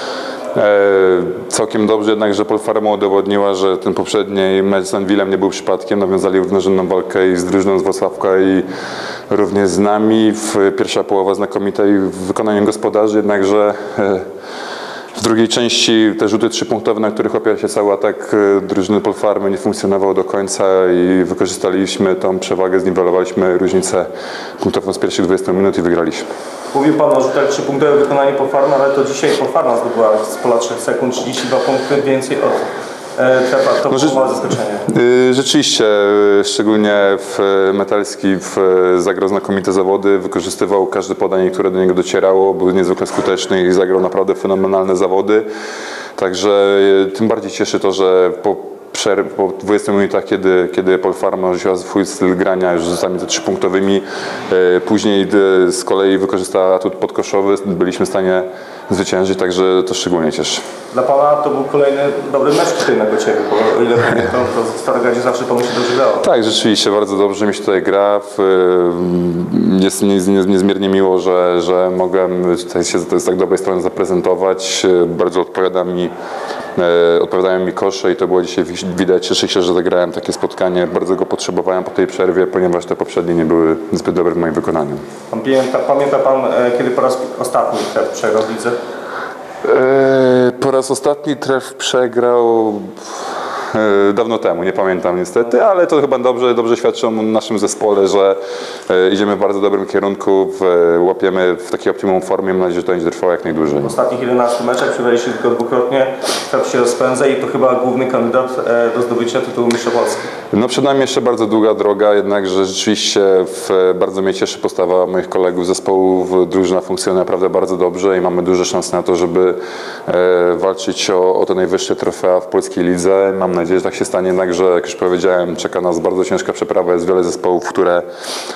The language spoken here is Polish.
e, całkiem dobrze, jednakże Polfarma udowodniła, że ten poprzedni mecz z Anwilem nie był przypadkiem. Nawiązali równorzędną walkę i z drużyną z Wrocławka i również z nami. W pierwsza połowa znakomita i w wykonaniu gospodarzy, jednakże e, w drugiej części te rzuty trzypunktowe, na których opiera się cały atak e, drużyny Polfarmy nie funkcjonował do końca i wykorzystaliśmy tą przewagę, zniwelowaliśmy różnicę punktową z pierwszych 20 minut i wygraliśmy. Mówił Pan o rzutach 3 punktowe wykonanie Polfarmy, ale to dzisiaj Polfarma zdobyła z pola 3 sekund 32 punkty więcej od Trefa. To że- było zaskoczenie. Y, Rzeczywiście, y, szczególnie w y, Metalski w, zagrał znakomite zawody, wykorzystywał każde podanie, które do niego docierało, był niezwykle skuteczny i zagrał naprawdę fenomenalne zawody. Także tym bardziej cieszy to, że po, przerw- po 20 minutach, kiedy, kiedy Polfarma rzuciła swój styl grania już rzutami ze trzypunktowymi, później z kolei wykorzystała atut podkoszowy, byliśmy w stanie zwyciężyć, także to szczególnie cieszy. Dla Pana to był kolejny dobry mecz tutaj na Ciebie, bo o ile pamiętam, to w Starogardzie zawsze Panu się dobrze grało. Tak, rzeczywiście, bardzo dobrze mi się tutaj gra. Jest mi niez- niezmiernie miło, że, że mogę tutaj się z tak dobrej strony zaprezentować. Bardzo odpowiada mi, odpowiadają mi kosze i to było dzisiaj wi- widać. Cieszę się, że zagrałem takie spotkanie. Bardzo go potrzebowałem po tej przerwie, ponieważ te poprzednie nie były zbyt dobre w moim wykonaniu. Pamięta, pamięta Pan, e, kiedy po raz ostatni Tref przegrał w lidze? E, Po raz ostatni tref przegrał e, dawno temu, nie pamiętam niestety, ale to chyba dobrze, dobrze świadczy o naszym zespole, że e, idziemy w bardzo dobrym kierunku, w, łapiemy w takiej optimum formie, mam nadzieję, że to będzie trwało jak najdłużej. W ostatnich 11 meczach przegraliście tylko dwukrotnie. Tref się rozpędza i to chyba główny kandydat e, do zdobycia tytułu mistrza Polski. No przed nami jeszcze bardzo długa droga, jednakże rzeczywiście w, bardzo mnie cieszy postawa moich kolegów zespołu. Drużyna funkcjonuje naprawdę bardzo dobrze i mamy duże szanse na to, żeby e, walczyć o, o te najwyższe trofea w polskiej lidze. Mam nadzieję, że tak się stanie, jednakże jak już powiedziałem, czeka nas bardzo ciężka przeprawa. Jest wiele zespołów, które